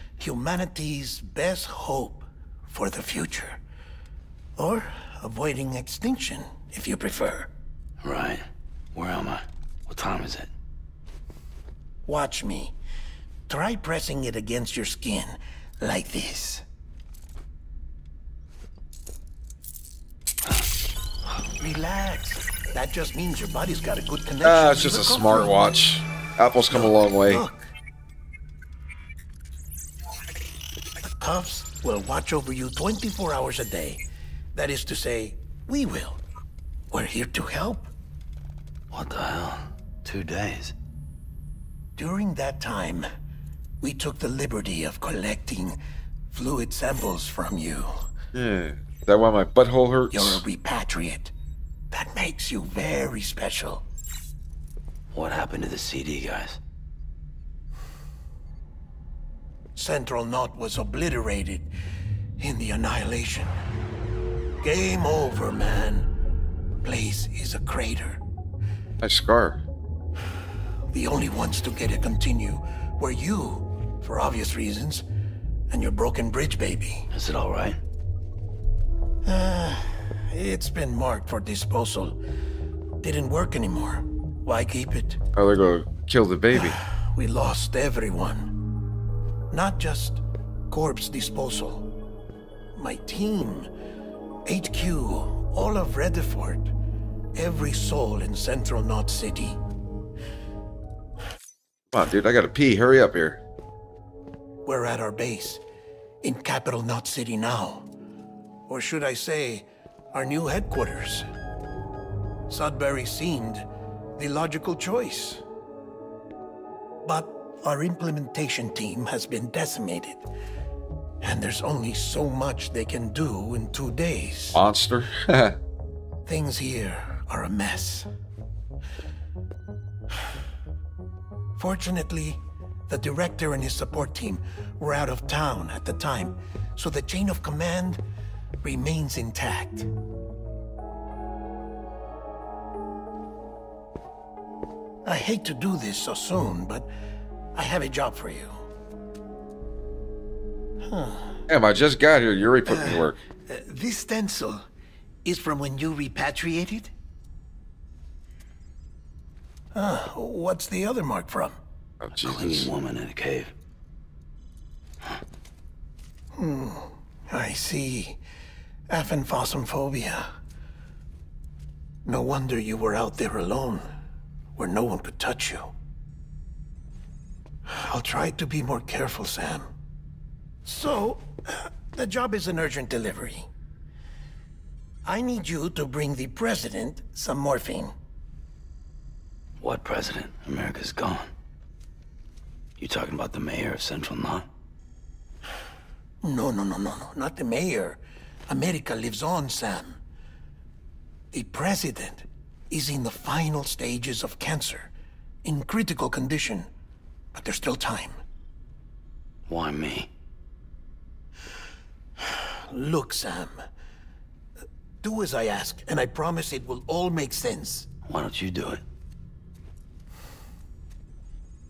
Humanity's best hope for the future. Or avoiding extinction, if you prefer. Right. Where am I? What time is it? Watch me. Try pressing it against your skin, like this. Relax. That just means your body's got a good connection. Ah, it's just a the comfort. smartwatch. Apple's come a long way. Look. The cuffs will watch over you 24 hours a day. That is to say, we will. We're here to help. What the hell? Two days. During that time, we took the liberty of collecting fluid samples from you. Yeah. Is that why my butthole hurts? You're a repatriate. That makes you very special. What happened to the CD guys? Central Knot was obliterated in the annihilation. Game over, man. Place is a crater. Nice scar. The only ones to get it continue were you, for obvious reasons, and your broken bridge baby. Is it all right? Uh, it's been marked for disposal. Didn't work anymore. Why keep it? Oh, they're gonna kill the baby. We lost everyone. Not just corpse disposal. My team, HQ, all of Redefort, every soul in Central Knot City. Come on, dude. I gotta pee. Hurry up here. We're at our base, in Capital Knot City now. Or should I say, our new headquarters. Sudbury seemed the logical choice. But our implementation team has been decimated. And there's only so much they can do in two days. Monster. Things here are a mess. Fortunately, the director and his support team were out of town at the time, so the chain of command remains intact. I hate to do this so soon, but I have a job for you. Damn, I just got here. Yuri put me to work. Uh, this stencil is from when you repatriated? Ah, what's the other mark from? Oh, Clinging Jesus. woman in a cave. Hmm, I see. Aphenphosmphobia. No wonder you were out there alone, where no one could touch you. I'll try to be more careful, Sam. So, uh, the job is an urgent delivery. I need you to bring the president some morphine. What president? America's gone. You talking about the mayor of Central Knot? No, no, no, no, no, not the mayor. America lives on, Sam. The president is in the final stages of cancer, in critical condition, but there's still time. Why me? Look, Sam. Do as I ask, and I promise it will all make sense. Why don't you do it?